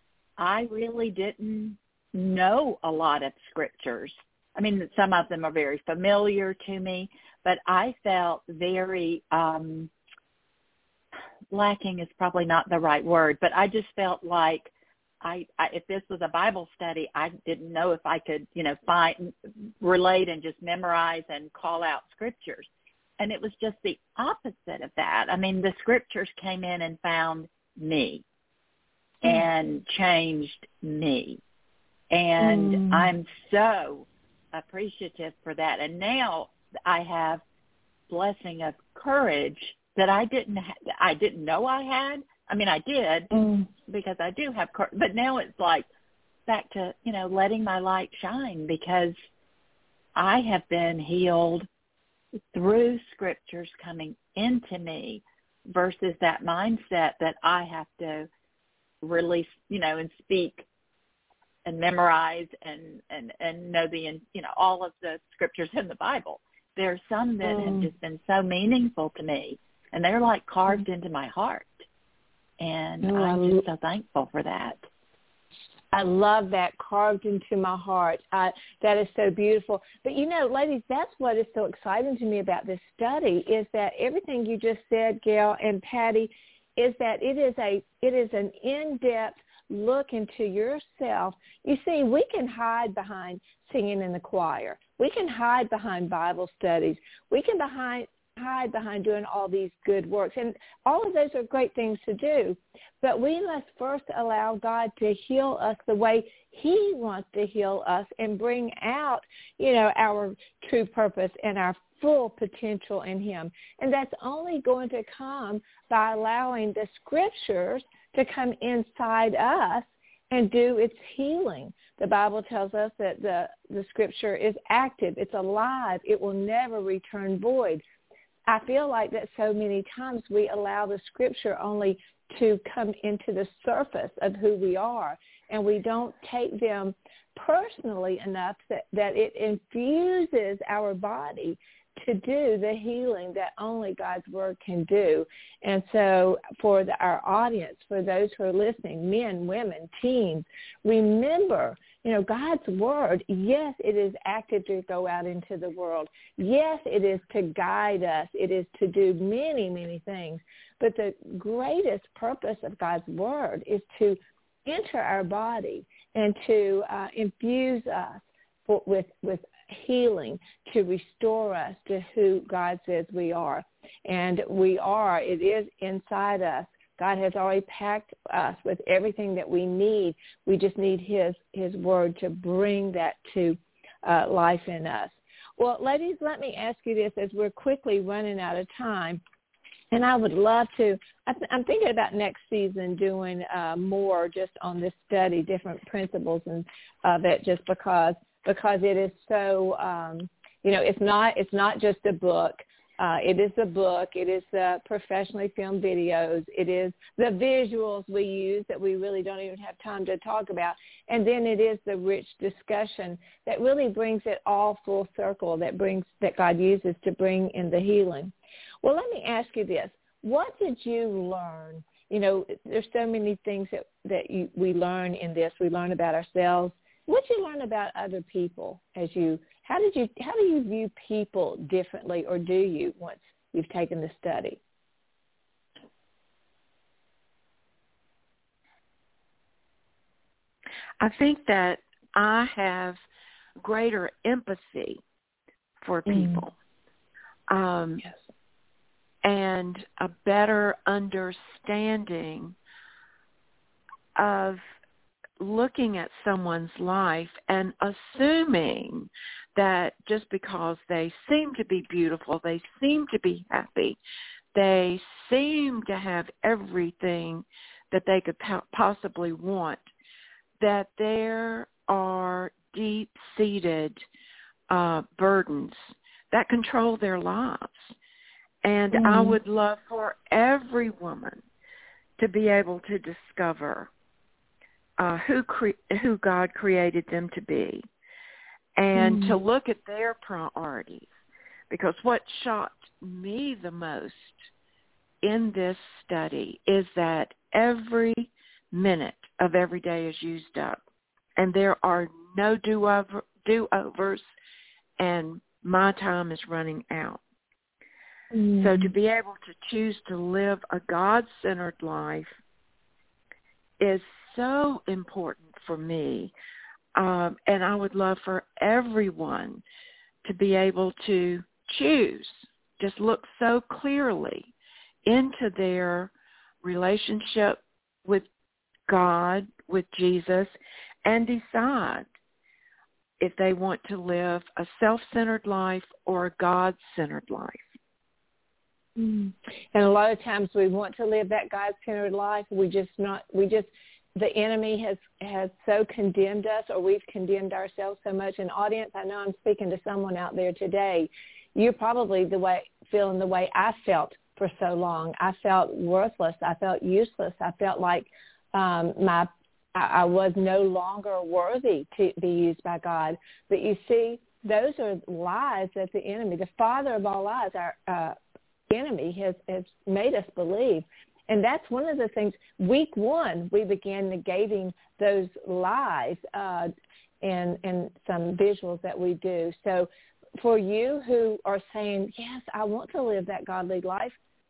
I really didn't know a lot of scriptures. I mean, some of them are very familiar to me, but I felt very um lacking is probably not the right word, but I just felt like I, I if this was a Bible study, I didn't know if I could, you know, find relate and just memorize and call out scriptures. And it was just the opposite of that. I mean, the scriptures came in and found me mm. and changed me. And mm. I'm so appreciative for that. And now I have blessing of courage that I didn't ha- I didn't know I had I mean, I did mm. Because I do have, but now it's like back to, you know, letting my light shine because I have been healed through scriptures coming into me versus that mindset that I have to release, you know, and speak and memorize and and and know the you know all of the scriptures in the Bible. There are some that mm. have just been so meaningful to me, and they're like carved mm. into my heart and oh, I'm just so thankful for that. I love that carved into my heart. Uh, that is so beautiful. But you know, ladies, that's what is so exciting to me about this study is that everything you just said, Gail and Patty, is that it is a it is an in-depth look into yourself, you see, we can hide behind singing in the choir. We can hide behind Bible studies. We can behind, hide behind doing all these good works. And all of those are great things to do. But we must first allow God to heal us the way he wants to heal us and bring out, you know, our true purpose and our full potential in him. And that's only going to come by allowing the scriptures to come inside us and do its healing. The Bible tells us that the, the scripture is active. It's alive. It will never return void. I feel like that so many times we allow the scripture only to come into the surface of who we are and we don't take them personally enough that, that it infuses our body to do the healing that only God's word can do. And so for the, our audience, for those who are listening, men, women, teens, remember, you know, God's word, yes, it is active to go out into the world. Yes, it is to guide us. It is to do many, many things. But the greatest purpose of God's word is to enter our body and to uh, infuse us with, with healing to restore us to who God says we are. And we are. It is inside us. God has already packed us with everything that we need. We just need his, his word to bring that to uh, life in us. Well, ladies, let me ask you this as we're quickly running out of time. And I would love to. I'm thinking about next season doing uh, more just on this study, different principles and of it, just because because it is so um, you know it's not it's not just a book uh, it is a book. It is the professionally filmed videos. It is the visuals we use that we really don't even have time to talk about. And then it is the rich discussion that really brings it all full circle that brings that God uses to bring in the healing. Well, let me ask you this. What did you learn? You know, there's so many things that, that you, we learn in this. We learn about ourselves what did you learn about other people as you how did you how do you view people differently or do you once you've taken the study i think that i have greater empathy for mm. people mm. um yes. and a better understanding of looking at someone's life and assuming that just because they seem to be beautiful, they seem to be happy, they seem to have everything that they could possibly want, that there are deep-seated uh, burdens that control their lives. And mm-hmm. I would love for every woman to be able to discover uh, who cre- who God created them to be, and mm. to look at their priorities. Because what shocked me the most in this study is that every minute of every day is used up, and there are no do-over, do-overs, and my time is running out. Mm. So to be able to choose to live a God-centered life is so important for me. Um, and I would love for everyone to be able to choose, just look so clearly into their relationship with God, with Jesus, and decide if they want to live a self-centered life or a God-centered life. Mm. And a lot of times we want to live that God-centered life. We just not we just the enemy has has so condemned us or we've condemned ourselves so much. And audience i know i'm speaking to someone out there today. You're probably the way feeling the way i felt for so long. I felt worthless. I felt useless. I felt like um my I, I was no longer worthy to be used by god. But you see those are lies that the enemy the father of all lies our uh enemy has has made us believe and that's one of the things. Week one, we began negating those lies uh, and and some visuals that we do. So for you who are saying, yes, I want to live that godly life,